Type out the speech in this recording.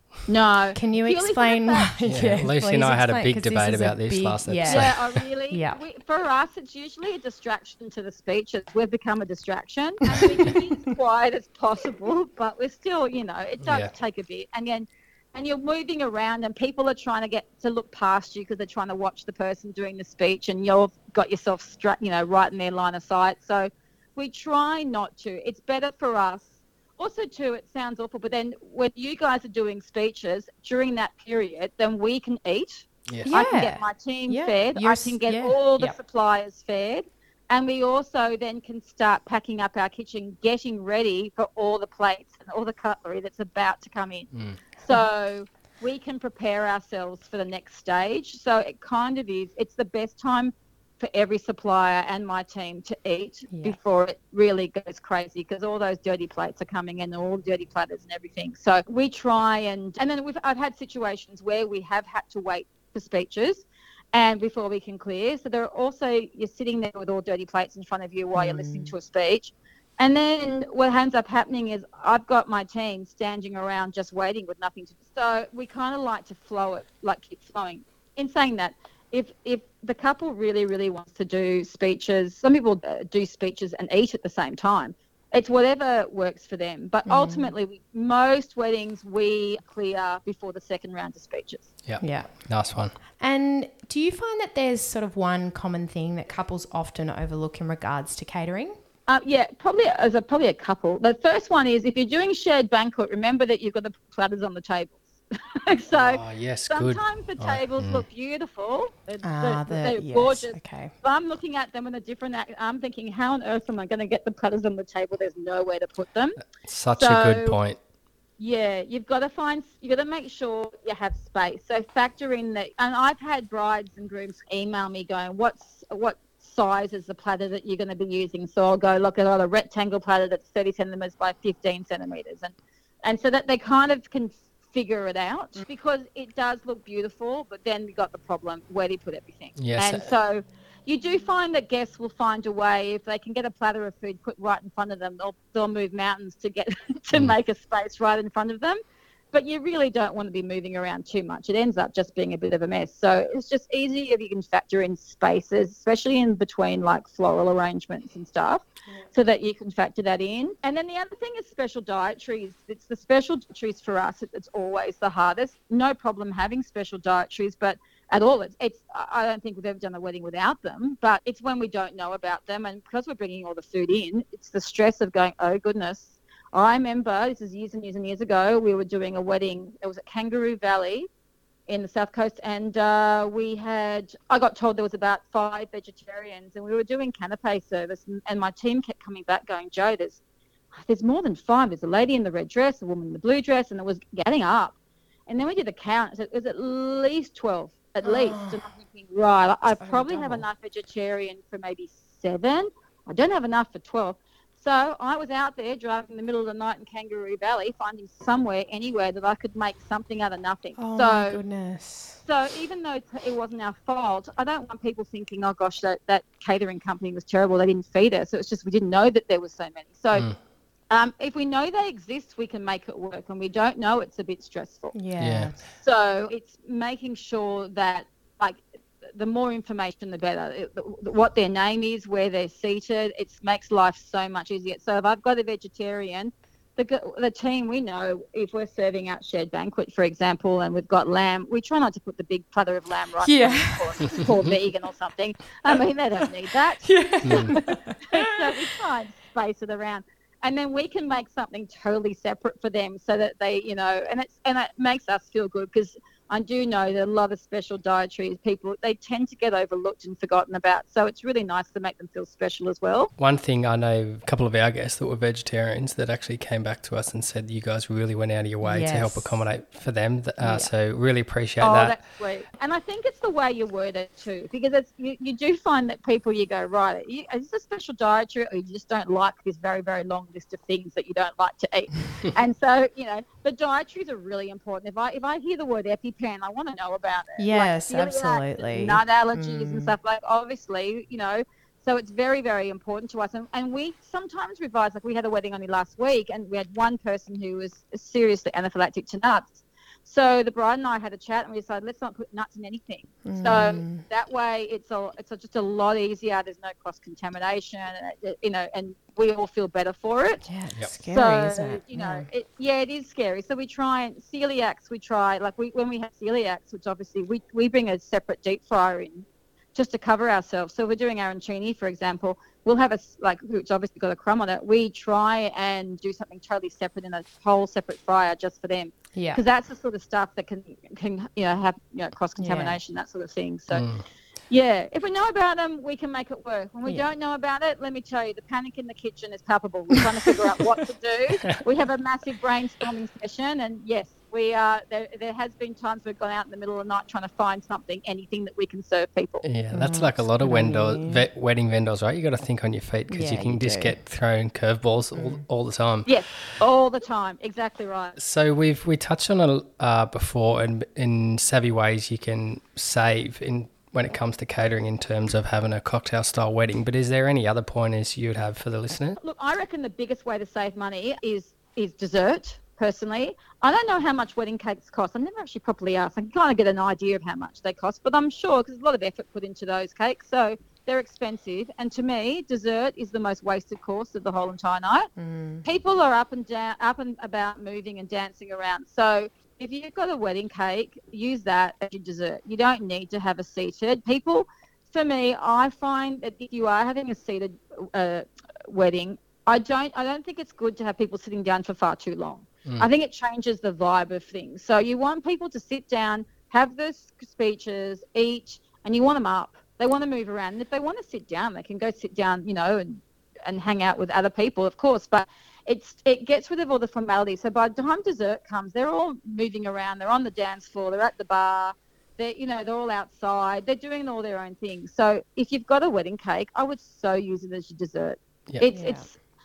no. Can you Purely explain fact- why? Yeah, Lucy and I had a explain, big 'cause this debate about this big- last yeah. episode. Yeah, oh really? Yeah. We, for us, it's usually a distraction to the speeches. We've become a distraction. And we can be as quiet as possible, but we're still, you know, it does Yeah. take a bit. And then, and you're moving around, and people are trying to get to look past you because they're trying to watch the person doing the speech, and you've got yourself, stra- you know, right in their line of sight. So we try not to. It's better for us. Also, too, it sounds awful, but then when you guys are doing speeches during that period, then we can eat. Yes. Yeah. I can get my team Yeah. fed. You're I s- can get yeah. all the Yep. suppliers fed. And we also then can start packing up our kitchen, getting ready for all the plates and all the cutlery that's about to come in. Mm. So we can prepare ourselves for the next stage. So it kind of is, it's the best time for every supplier and my team to eat Yeah. before it really goes crazy because all those dirty plates are coming in, all dirty platters and everything. So we try and and then we've I've had situations where we have had to wait for speeches and before we can clear. So there are also you're sitting there with all dirty plates in front of you while you're listening mm. to a speech. And then what ends up happening is I've got my team standing around just waiting with nothing to do. So we kind of like to flow it, like keep flowing. In saying that, if if the couple really really wants to do speeches, some people uh, do speeches and eat at the same time. It's whatever works for them. But ultimately, we, most weddings we clear before the second round of speeches. Yeah. Yeah. Nice one. And do you find that there's sort of one common thing that couples often overlook in regards to catering? Uh, yeah, probably as a probably a couple. The first one is if you're doing shared banquet, remember that you've got the platters on the tables. so Oh, yes, good. sometimes the Oh, tables mm. look beautiful. They're, Ah, they're, they're yes, gorgeous. Okay. But I'm looking at them in a different. act- I'm thinking, how on earth am I going to get the platters on the table? There's nowhere to put them. Such a good point. Yeah, you've got to find, you've got to make sure you have space. So factor in that. And I've had brides and grooms email me going, what's, what size is the platter that you're going to be using? So I'll go, look, I've a rectangle platter that's 30 centimeters by 15 centimeters. And, and so that they kind of can figure it out because it does look beautiful, but then we got the problem, where do you put everything? Yes. And so you do find that guests will find a way if they can get a platter of food put right in front of them they'll, they'll move mountains to get to Mm. make a space right in front of them but you really don't want to be moving around too much. It ends up just being a bit of a mess. So it's just easy if you can factor in spaces, especially in between like floral arrangements and stuff, so that you can factor that in. And then the other thing is special dietaries. It's the special dietaries for us. It's always the hardest. No problem having special dietaries, but at all. It's, it's I don't think we've ever done a wedding without them, but it's when we don't know about them, and because we're bringing all the food in, it's the stress of going, oh goodness. I remember this is years and years and years ago. We were doing a wedding. It was at Kangaroo Valley in the south coast, and uh, we had. I got told there was about five vegetarians, and we were doing canapé service, and, and my team kept coming back, going, "Jo, there's there's more than five. There's a lady in the red dress, a woman in the blue dress, and it was getting up." And then we did the count. It was at least twelve at oh. least. And I'm thinking, right, I probably have enough vegetarian for maybe seven. I don't have enough for 12. So I was out there driving in the middle of the night in Kangaroo Valley, finding somewhere, anywhere that I could make something out of nothing. Oh so, my goodness. So even though it wasn't our fault, I don't want people thinking, oh gosh, that, that catering company was terrible. They didn't feed us. It was just we didn't know that there was so many. So mm. Um, if we know they exist, we can make it work. When we don't know, it's a bit stressful. Yeah. yeah. So it's making sure that, like, the more information, the better. It, what their name is, where they're seated, it makes life so much easier. So if I've got a vegetarian, the, the team we know if we're serving out shared banquet, for example, and we've got lamb, we try not to put the big platter of lamb right yeah. vegan or something. I mean, they don't need that. Yeah. So we try and space it around and then we can make something totally separate for them so that they you know and it's and it makes us feel good because I do know that a lot of special dietaries people they tend to get overlooked and forgotten about. So it's really nice to make them feel special as well. One thing I know a couple of our guests that were vegetarians that actually came back to us and said you guys really went out of your way yes. to help accommodate for them. Uh, yeah. So really appreciate oh, that. that's sweet. And I think it's the way you word it too, because it's you, you do find that people you go right, you, is this a special dietary or you just don't like this very very long list of things that you don't like to eat. and so you know the dietaries are really important. If I if I hear the word epi pen, I want to know about it. Yes, like, absolutely. Nut allergies mm. and stuff like obviously, you know. So it's very, very important to us. And, and we sometimes revise, like we had a wedding only last week, and we had one person who was seriously anaphylactic to nuts. So the bride and I had a chat, and we decided let's not put nuts in anything. Mm. So that way, it's a it's a, just a lot easier. There's no cross contamination, you know, and we all feel better for it. Yeah, it's yep. scary, so, isn't it? You know, yeah. It, yeah, it is scary. So we try and celiacs. We try like we when we have celiacs, which obviously we we bring a separate deep fryer in just to cover ourselves. So we're doing arancini, for example. We'll have a like which obviously got a crumb on it. We try and do something totally separate in a whole separate fryer just for them. Yeah. Because that's the sort of stuff that can can you know have you know cross contamination yeah. that sort of thing. So. Mm. Yeah, if we know about them, we can make it work. When we yeah. don't know about it, let me tell you, the panic in the kitchen is palpable. We're trying to figure out what to do. We have a massive brainstorming session, and yes, we are there, there has been times we've gone out in the middle of the night trying to find something anything that we can serve people yeah that's oh, like a lot of vendor, ve- wedding vendors right you got to think on your feet because yeah, you can you just do. get thrown curveballs all, mm. all the time yes all the time exactly right so we've we touched on it uh, before and in savvy ways you can save in when it comes to catering in terms of having a cocktail style wedding but is there any other pointers you'd have for the listeners look i reckon the biggest way to save money is is dessert personally. I don't know how much wedding cakes cost. I've never actually properly asked. I can kind of get an idea of how much they cost, but I'm sure because there's a lot of effort put into those cakes. So they're expensive. And to me, dessert is the most wasted course of the whole entire night. Mm. People are up and down, up and about moving and dancing around. So if you've got a wedding cake, use that as your dessert. You don't need to have a seated. People, for me, I find that if you are having a seated uh, wedding, I don't, I don't think it's good to have people sitting down for far too long. Mm. I think it changes the vibe of things. So you want people to sit down, have the speeches, eat, and you want them up. They want to move around. And if they want to sit down, they can go sit down, you know, and, and hang out with other people, of course. But it's it gets rid of all the formalities. So by the time dessert comes, they're all moving around. They're on the dance floor. They're at the bar. They're you know they're all outside. They're doing all their own things. So if you've got a wedding cake, I would so use it as your dessert. Yep. It's yeah. it's